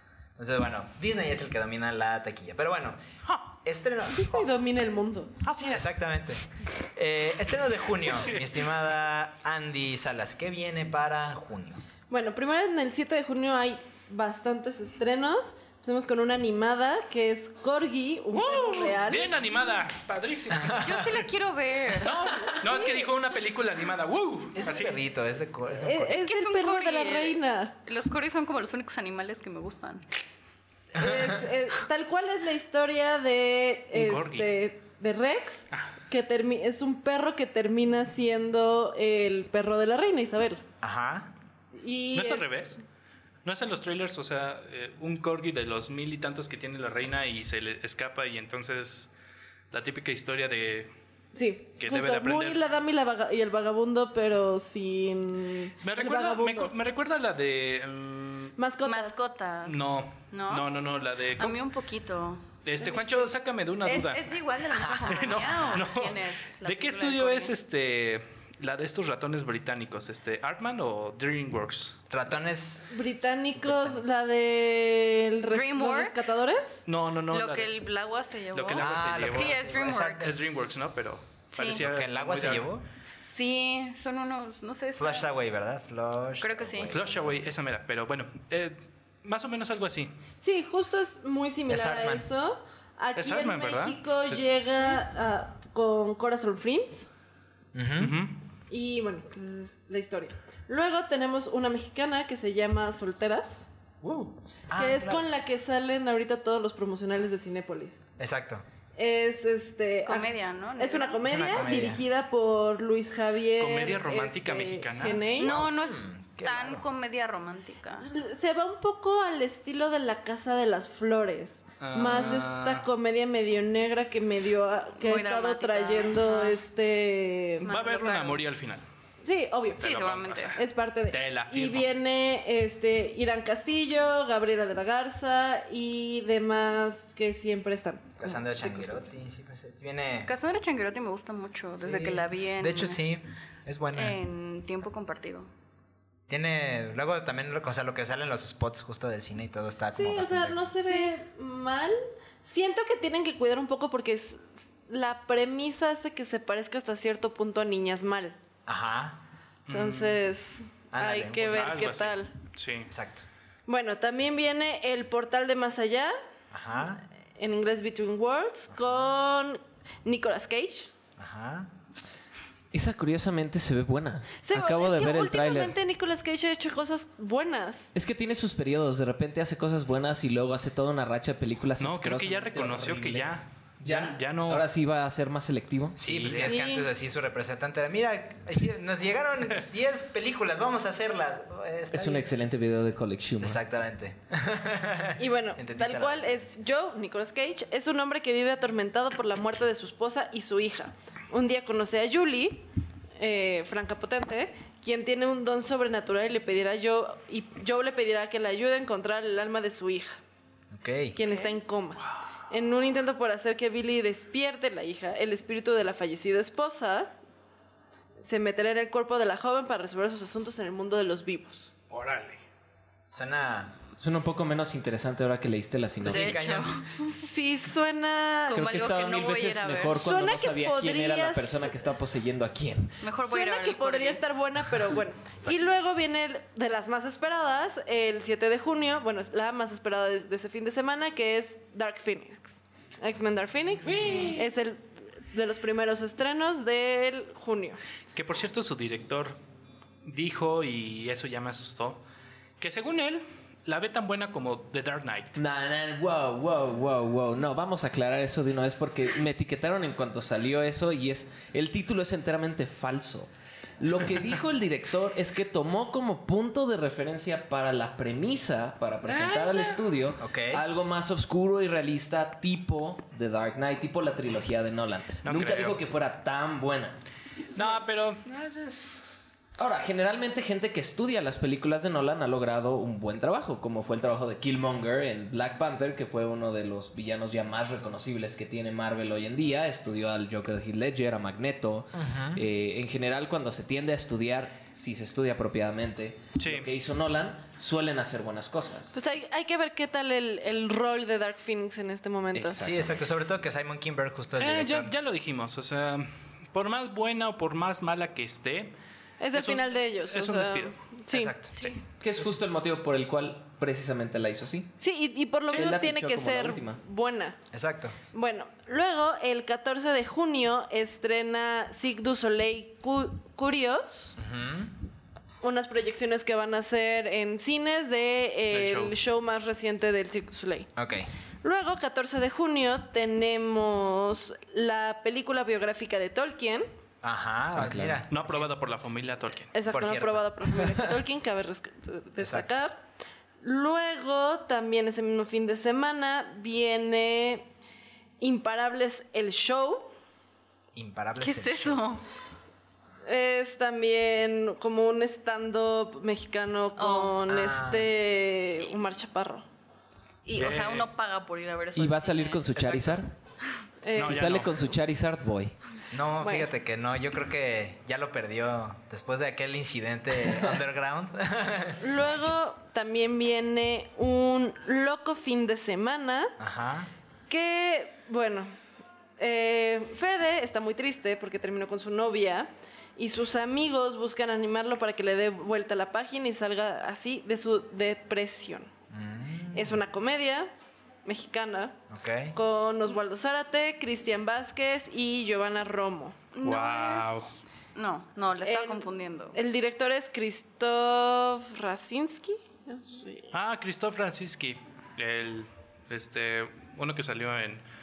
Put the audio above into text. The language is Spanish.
Entonces, bueno, Disney es el que domina la taquilla. Pero bueno, estreno. Oh, Disney domina el mundo. Exactamente. Eh, estrenos de junio, mi estimada Andy Salas. ¿Qué viene para junio? Bueno, primero en el 7 de junio hay bastantes estrenos. Empecemos con una animada que es Corgi, un perro ¡Uh! real. Bien animada, padrísima. Yo sí la quiero ver. No, es que dijo una película animada. ¡Wow! Es Así. de perrito, es de cor- es Es, de cor- Eh, es que es el un perro corgi, de la eh. reina. Los corgis son como los únicos animales que me gustan. Es, eh, tal cual es la historia de, Un corgi. Ah. este, de Rex, que termi- es un perro que termina siendo el perro de la reina Isabel. Ajá. Y ¿No es al es- revés? ¿No es en los trailers? O sea, eh, un corgi de los mil y tantos que tiene la reina y se le escapa y entonces la típica historia de... Sí, Que justo, debe de aprender. muy la dama y, la vaga- y el vagabundo, pero sin Me el recuerda, me, vagabundo. co- me recuerda la de... mm, Mascotas. Mascotas. no, ¿No? no, no, no, la de... A mí un poquito. Este, Juancho, sácame de una ¿Es, duda. es igual de la misma compañía no, o no. quién es la ¿De qué película de estudio Corgi? es este la de estos ratones británicos? Este, ¿Artman o DreamWorks? Ratones. Británicos, la de el res- los DreamWorks. rescatadores. No, no, no. Lo la que de- el agua se llevó. Lo que el agua se Ah, lo llevó. Sí, se es llevó. DreamWorks. Exacto. Es DreamWorks, ¿no? Pero parecía... Lo que el agua muy se dark. llevó. Sí, son unos, no sé. Flash está- Away, ¿verdad? Flash. Creo que sí. Away. Flush Away, esa mera. Pero bueno, eh, más o menos algo así. Sí, justo es muy similar Es a Artman. eso. Aquí Es Artman, en ¿verdad? México Sí. llega ah, con Corazón Films Ujú. Ujú. y bueno, pues es la historia. Luego tenemos una mexicana que se llama Solteras, Ah, que es claro. con la que salen ahorita todos los promocionales de Cinépolis. Exacto. Es este ah, Comedia, ¿no? Es una comedia, comedia. dirigida por Luis Javier. este, Comedia romántica mexicana. Genei. No, no es Mm, qué tan raro. comedia romántica. Se va un poco al estilo de La Casa de las Flores. Ah. Más esta comedia medio negra que medio ha- que ha Muy estado dramática. trayendo Ajá. este. Ma- Va a haber Manolo un Caro. amorío al final. Sí, obvio. Sí, lo seguramente. pongo, Es parte de. Te la y firmo. viene este Irán Castillo, Gabriela de la Garza y demás que siempre están. Cassandra Changirotti. Sí, pues, tiene. Cassandra Changuerotti me gusta mucho, desde sí. que la vi en... De hecho, sí. Es buena. En tiempo compartido. Tiene. Luego también lo, o sea, lo que sale en los spots justo del cine y todo está Sí, como. o sea, bastante- no se ve mal. Siento que tienen que cuidar un poco porque es- la premisa hace que se parezca hasta cierto punto a niñas mal. Ajá. Entonces, Mm. Ándale, hay que ver Algo qué así. tal. Sí. Exacto. Bueno, también viene el portal de más allá, Ajá. en inglés Between Worlds, con Nicolas Cage. Ajá. Esa curiosamente se ve buena. Se- Acabo es de que ver el tráiler. Últimamente Nicolas Cage ha hecho cosas buenas. Es que tiene sus periodos, de repente hace cosas buenas y luego hace toda una racha de películas. No, creo que ya reconoció que ya. Ya, ya no. Ahora sí va a ser más selectivo. Sí, pues Sí. es que antes así su representante era. Mira, sí, nos llegaron 10 películas, vamos a hacerlas. Oh, está Es un bien. excelente video de College Humor. Exactamente. Y bueno, Entendiste tal la cual es Joe, Nicolas Cage, es un hombre que vive atormentado por la muerte de su esposa y su hija. Un día conoce a Julie, eh, Franca Potente, quien tiene un don sobrenatural y le pedirá a Joe, y Joe le pedirá que le ayude a encontrar el alma de su hija, Ok. quien está en coma. En un intento por hacer que Billy despierte la hija, el espíritu de la fallecida esposa se meterá en el cuerpo de la joven para resolver sus asuntos en el mundo de los vivos. Órale. Suena. Suena un poco menos interesante ahora que leíste la sinopsis. De Sí, hecho. cañón. Sí, suena... Creo Como que algo estaba que no mil voy a veces ir a ver. mejor cuando Suena no que sabía quién era la podrías- persona que estaba poseyendo a quién. Mejor voy a ir a Suena ver que el corgi. podría estar buena, pero bueno. y luego viene el- de las más esperadas, el 7 de junio, bueno, es la más esperada de, de ese fin de semana, que es Dark Phoenix. X-Men Dark Phoenix. Es el de los primeros estrenos del junio. Que por cierto, su director dijo, y eso ya me asustó, que según él, la ve tan buena como The Dark Knight. No, no, wow, wow, wow, wow. No, vamos a aclarar eso de una vez porque me etiquetaron en cuanto salió eso y es el título es enteramente falso. Lo que dijo el director es que tomó como punto de referencia para la premisa, para Ah, presentar al estudio, Ok. algo más oscuro y realista tipo The Dark Knight, tipo la trilogía de Nolan. No Nunca creo. dijo que fuera tan buena. No, pero Ahora, generalmente gente que estudia las películas de Nolan ha logrado un buen trabajo, como fue el trabajo de Killmonger en Black Panther, que fue uno de los villanos ya más reconocibles que tiene Marvel hoy en día. Estudió al Joker de Heath Ledger, a Magneto. Eh, en general, cuando se tiende a estudiar, si se estudia apropiadamente, Sí. lo que hizo Nolan, suelen hacer buenas cosas. Pues hay, hay que ver qué tal el, el rol de Dark Phoenix en este momento. Exacto. Sí, exacto. Sobre todo que Simon Kimber justo el eh, ya, director. ya lo dijimos, o sea, por más buena o por más mala que esté, Es el Es un- final de ellos. es o un sea, despido. Sí. Exacto. Que pues, es justo el motivo por el cual precisamente la hizo así. Sí, y, y por lo Sí, mismo la tiene pichó que como la ser última. buena. Exacto. Bueno, luego el 14 de junio estrena Sig du Soleil Cu- Curios. Unas proyecciones que van a ser en cines de eh, Del show. el show más reciente del Cirque du Soleil. Ok. Luego, 14 de junio, tenemos la película biográfica de Tolkien. Ajá, Ah, claro. mira. no aprobada por la familia Tolkien. Exacto, Por no cierto. aprobada por Jorge Tolkien, cabe resca- destacar. Luego, también ese mismo fin de semana, viene Imparables el Show. Imparable. ¿Qué es eso? Es también como un stand-up mexicano Oh. con Ah. este Omar Chaparro. Y, o sea, Ve. uno paga por ir a ver eso. Y al va a salir cine. con su Charizard. Eh, No, si ya sale no. con su Charizard, voy. No, Bueno. fíjate que no. Yo creo que ya lo perdió después de aquel incidente underground. Este, Luego también viene un loco fin de semana. Ajá. Que, bueno, eh, Fede está muy triste porque terminó con su novia y sus amigos buscan animarlo para que le dé vuelta a la página y salga así de su depresión. Mm, Es una comedia mexicana ok. con Oswaldo Zárate, Cristian Vázquez y Giovanna Romo. No Wow. es- No, no, la estaba El- confundiendo. El director es Krzysztof Racinski. Ah, Christoph Franciski, el, este, uno que salió en,